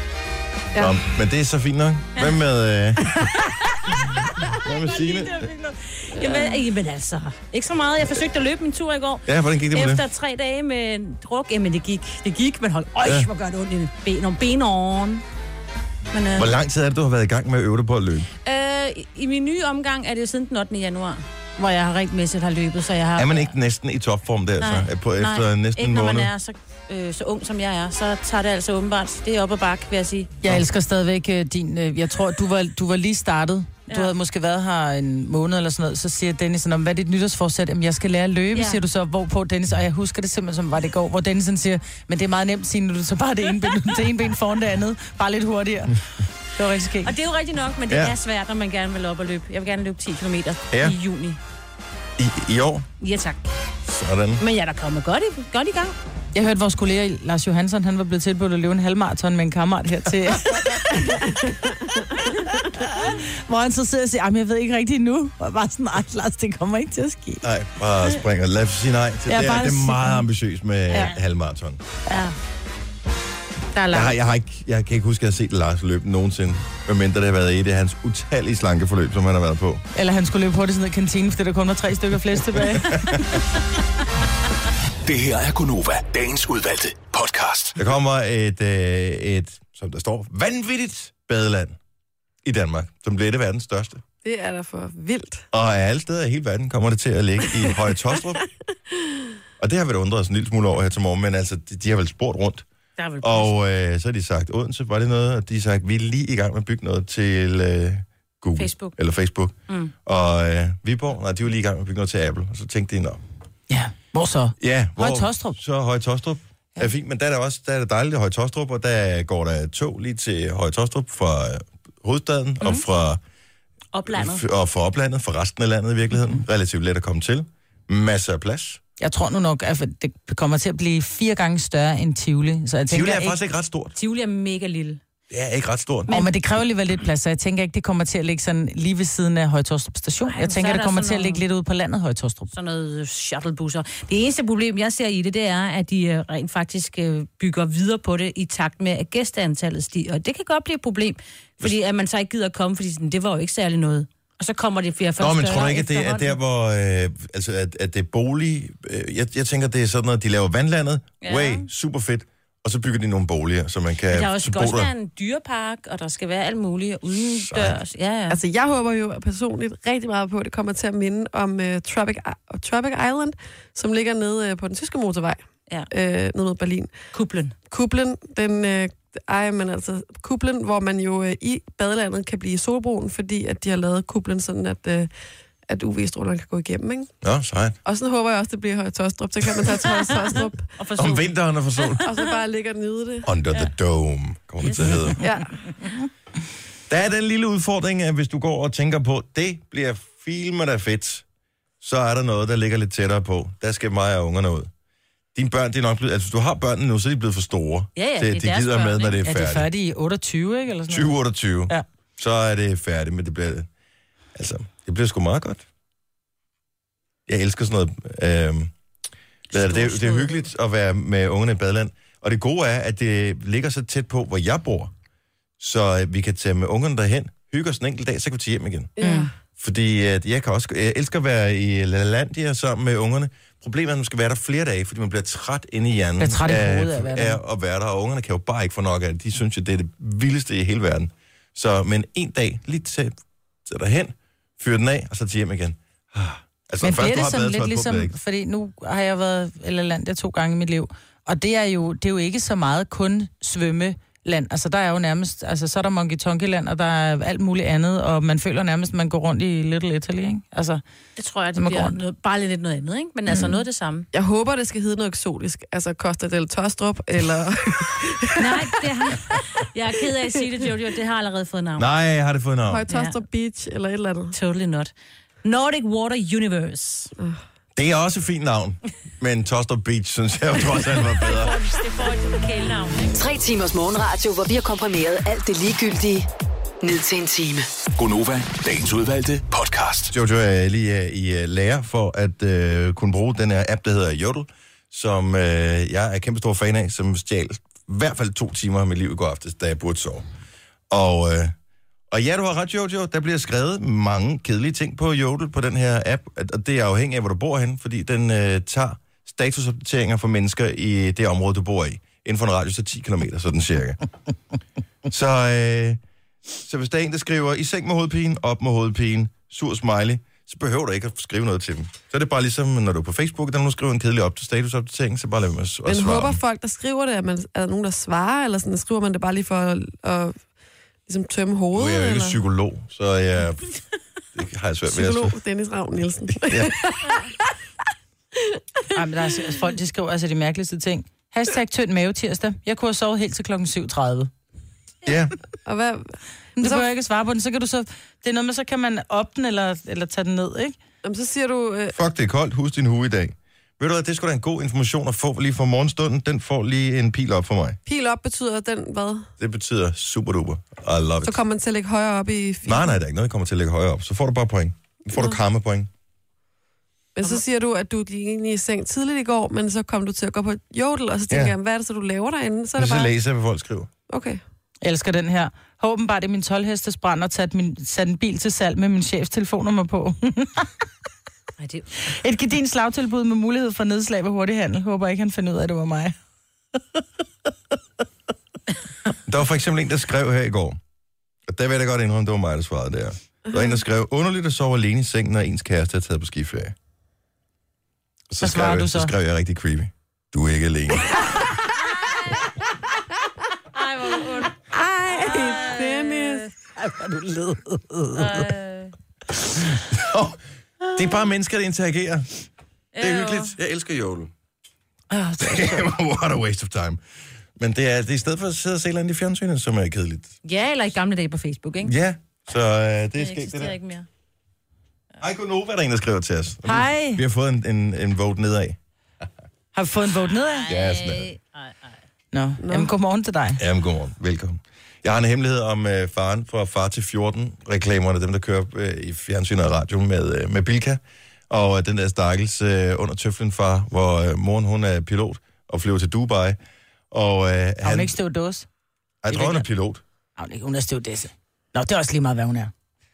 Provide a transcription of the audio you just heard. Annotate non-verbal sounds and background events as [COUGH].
Ja. Nå, men det er så fint nok. Hvad med... Øh... Hvad med Signe? Jamen, jamen altså, ikke så meget. Jeg forsøgte at løbe min tur i går. Ja, hvordan gik det med Efter det? tre dage med en druk, jamen det gik. Det gik, men hold øj, Ja. ja. hvor gør det ondt i ben om benåren. Men, øh, Hvor lang tid er det, du har været i gang med at øve dig på at løbe? øh, i- I min nye omgang er det siden den 8. januar, hvor jeg har regelmæssigt har løbet, så jeg har... Er man ikke næsten i topform der, så? På, efter nej, næsten ikke en når måned? man er så, øh, så ung, som jeg er. Så tager det altså åbenbart. Det er op og bakke, vil jeg sige. Jeg elsker stadigvæk øh, din... øh, Jeg tror, du var, du var lige startet. Du Ja. havde måske været her en måned eller sådan noget, så siger Dennis, sådan, "Nå, hvad er dit nytårsforsæt? Jamen, jeg skal lære at løbe, Ja. ja. siger du så, hvorpå Dennis, og jeg husker det simpelthen, som var det i går, hvor Dennis sådan siger, men det er meget nemt, Signe, du tager bare det ene ben, [LAUGHS] det ene ben foran det andet, bare lidt hurtigere. Det var rigtig skægt. Og det er jo rigtigt nok, men det Ja. ja. er svært, når man gerne vil op og løbe. Jeg vil gerne løbe 10 km Ja. ja. i juni. I, I år? Ja tak. Sådan. Men jeg er da kommet godt i, godt i gang. Jeg hørte vores kollega Lars Johansson, han var blevet tilbudt at løbe en halvmarathon med en kammerat her [LAUGHS] til. Hvor han så sidder og siger, "Jamen, jeg ved ikke rigtigt nu. Og jeg bare sådan, nej Lars, det kommer ikke til at ske. Nej, bare springer. Lad os sige nej til Ja, det. her. bare Det er sig- meget ambitiøst med ja. Ja. halvmarathon. Ja. Der er Jeg, har, langt. jeg, har ikke, jeg kan ikke huske, at jeg har set Lars løbe nogensinde, medmindre det har været et af hans utallige slankeforløb, som han har været på. Eller han skulle løbe hurtigt sådan ned i kantinen, fordi der kun var tre stykker flæsk tilbage. Det her er Gunova, dagens udvalgte podcast. Der kommer et, øh, et, som der står, vanvittigt badeland i Danmark, som bliver et af verdens største. det er da for vildt. Og af alle steder i hele verden kommer det til at ligge i Høje [LAUGHS] Tostrup. Og det har vi da undret os en lille smule over her til morgen, men altså, de, de har vel spurgt rundt. [LAUGHS] Der er vel plads. Og øh, så har de sagt, Odense, var det noget? Og de har sagt, vi er lige i gang med at bygge noget til, øh, Google. Facebook. Eller Facebook. Mm. Og øh, Viborg, nej, de var lige i gang med at bygge noget til Apple. Og så tænkte de, nå, Ja, hvor så? Ja, hvor, Høje Taastrup. Så Høje Tostrup. Ja. Er fint, men der er, der også, der er det dejligt i Høje Tostrup, og der går der tog lige til Høje Tostrup fra øh, hovedstaden mm. Mhm. og, fra, Oplandet. f- og fra oplandet, fra resten af landet i virkeligheden. Mhm. Mm. Relativt let at komme til. Masser af plads. Jeg tror nu nok, at det kommer til at blive fire gange større end Tivoli. Så jeg tænker Tivoli er ikke, faktisk ikke ret stort. Tivoli er mega lille. Det er ikke ret stort. Men, oh, men det kræver alligevel lidt plads, så jeg tænker ikke, det kommer til at ligge sådan lige ved siden af Højtorstrup station. Ej, Ej, men jeg så tænker, er det der kommer sådan til at nogle- ligge lidt ude på landet, Højtorstrup. Sådan noget shuttlebusser. Det eneste problem, jeg ser i det, det er, at de øh, rent faktisk øh, bygger videre på det i takt med, at gæsteantallet stiger. Og det kan godt blive et problem, fordi at man så ikke gider at komme, fordi sådan, det var jo ikke særlig noget. Og så kommer det flere Nå, først men tror du større ikke, at det er efterhånden. der, hvor... Øh, altså, at, at det er bolig... Øh, jeg, jeg tænker, det er sådan noget, at de laver vandlandet. Ja. Ja. Way, super fedt. Og så bygger de nogle boliger, så man kan... Der er jo så skal bo også der. være en dyrepark, og der skal være alt muligt udendørs. Ja, ja. Altså, jeg håber jo personligt rigtig meget på, at det kommer til at minde om uh, Tropic, I- Tropic Island, som ligger nede uh, på den tyske motorvej, Ja. uh, ned mod Berlin. Kuplen. Kuplen, den... Øh, ej, men altså, kuplen, hvor man jo øh, i badelandet kan blive solbrun, fordi at de har lavet kuplen sådan, at, øh, at UV-strålerne kan gå igennem, ikke? Nå, sejt. Og sådan håber jeg også, det bliver Høje Tostrup. Så kan man tage til Høje Tostrup, [LAUGHS] Og for Om sol. vinteren og for [LAUGHS] sol. og så bare ligge og nyde det. Under the Dome, kommer det til at hedde. Ja, Der er den lille udfordring, at hvis du går og tænker på, det bliver filmet der fedt, så er der noget, der ligger lidt tættere på. Der skal mig og ungerne ud. Dine børn, de er nok blevet, altså hvis du har børnene nu, så er de blevet for store. Ja, ja, det til, er at de deres gider børn, med, når ikke? det er Er det færdigt. færdigt i 28, ikke? Eller sådan noget? 2028, Ja. så er det færdigt, men det bliver, altså, det bliver sgu meget godt. Jeg elsker sådan noget. Øh, det, det, det er hyggeligt at være med ungerne i badeland. Og det gode er, at det ligger så tæt på, hvor jeg bor, så øh, vi kan tage med ungerne derhen, hygge os en enkelt dag, så kan vi tage hjem igen. ja. Fordi at jeg, kan også, jeg elsker at være i Lalandia sammen med ungerne. Problemet er, at man skal være der flere dage, fordi man bliver træt inde i hjernen. Bliver træt i hovedet af at være der. af at være der. Og ungerne kan jo bare ikke få nok af det. De synes jo, det er det vildeste i hele verden. Så, men en dag, lige til, til derhen, fyr den af, og så til hjem igen. Ah. Altså, Men først du bliver det har sådan badetøjet lidt på, bliver ligesom, det ikke. fordi nu har jeg været eller land der to gange i mit liv, og det er jo, det er jo ikke så meget kun svømmeland. Altså der er jo nærmest, altså så er der Monkey Tonky Land, og der er alt muligt andet, og man føler nærmest, at man går rundt i Little Italy, ikke? Altså, Det tror jeg, Som det er bliver grøn. noget, bare lidt noget andet, ikke? Men altså Mm. noget af det [LAUGHS] samme. Jeg håber, det skal hedde noget eksotisk. Altså Costa del Tostrup, eller... Nej, det har... Jeg er ked af at sige det, Jojo. Det har allerede fået navn. Nej, jeg har det fået navn. Høje Tostrup Beach, eller et eller andet. Totally not. Nordic Water Universe. Det er også et fint navn. Men Toster Beach, synes jeg jo trods alt var bedre. Det får et lokalnavn, ikke? Tre timers morgenradio, hvor vi har komprimeret alt det ligegyldige ned til en time. Gonova, dagens udvalgte podcast. Jojo er lige øh, i øh, lære for at øh, kunne bruge den her app, der hedder Jodel, som øh, jeg er kæmpestor fan af, som stjal i hvert fald to timer af mit liv i går aftes, da jeg burde sove. Og, øh, og ja, du har ret, Jojo, der bliver skrevet mange kedelige ting på Jodel på den her app, at- og det er afhængigt af, hvor du bor hen, fordi den øh, tager statusopdateringer for mennesker i det område, du bor i, inden for en radius af 10 km, sådan [LAUGHS] cirka. Så, øh, så hvis der er en, der skriver, i seng med hovedpine, op med hovedpine, sur smiley, så behøver du ikke at skrive noget til dem. Så er det bare ligesom, når du er på Facebook, der er nogen, der skriver en kedelig op til statusopdatering, så bare lad dem at, at svare. Men håber dem. folk, der skriver det, at man, er der nogen, der svarer, eller sådan, skriver man det bare lige for at, at ligesom tømme Nu hovedet? er jeg jo ikke eller? psykolog, så [LAUGHS] jeg... Det har jeg svært ved at Psykolog Dennis Ravn Nielsen. [LAUGHS] ej, men der er altså- altså, folk, de skriver altså de mærkeligste ting. Hashtag tynd mave tirsdag. Jeg kunne have sovet helt til klokken 7.30. Ja, Og hvad, Men du Så- behøver ikke at svare på den, så kan du så... Det er noget med, så kan man op den eller, eller tage den ned, ikke? jamen, så siger du, øh, fuck det er koldt, husk din hue i dag. Ved du hvad, det skulle da en god information at få lige fra morgenstunden. Den får lige en pil op for mig. pil op betyder den hvad? Det betyder super duper. I love it. Så kommer man til at ligge højere op i fil. Nej, nej, der er ikke noget, der kommer til at ligge højere op. Så får du bare point. Så Mm. får du karma point. Men så siger du, at du gik egentlig i seng tidligt i går, men så kom du til at gå på jodel, og så tænker Ja. ja. jeg, hvad er det så, du laver derinde? Så er Men det så bare, læser jeg, hvad folk skriver. okay. Jeg elsker den her. Har åbenbart i min 12-hestes brand og sat, min, sat en bil til salg med min chefs telefonnummer [LAUGHS] på. Nej, det er Et gedin slagtilbud med mulighed for nedslag ved hurtighandel. Håber ikke, han finder ud af, at det var mig. Der var for eksempel en, der skrev her i går, og der vil jeg da godt indrømme, det var mig, der svarede der. Der var en, der skrev, underligt at sove alene i sengen, når ens kæreste er taget på skiferie. Og så, Hvad svarer skrev, du jeg, så? så? skrev jeg rigtig creepy. Du er ikke alene. Ej, Dennis. hvor er du led. Det er bare mennesker, der interagerer. Det er hyggeligt. Jeg elsker jorden. Åh, det- [LAUGHS] What a waste of time. Men det er, det er i stedet for at sidde og se et eller andet i fjernsynet, som er kedeligt. Ja, eller i gamle dage på Facebook, ikke? Ja, så øh, det er det sket det eksisterer der. ikke mere. Hej, Gunova, der er en, der skriver til os. Og vi- Hej. Vi har fået en, en, en vote nedad. Har vi fået en vote nedad? Ja, sådan er det. Nå, Øh, no. jamen godmorgen til dig. Jamen, godmorgen. Velkommen. Jeg har en hemmelighed om øh, faren fra Far til 14, reklamerne, dem der kører øh, i fjernsyn og radio med, øh, med Bilka. Og øh, den der stakkels øh, under tøflen far, hvor øh, moren hun er pilot og flyver til Dubai. Og øh, han, Har hun ikke støvet dåse? jeg tror, hun er pilot. Har hun ikke? Hun er støvet disse. Nå, det er også lige meget, hvad hun er.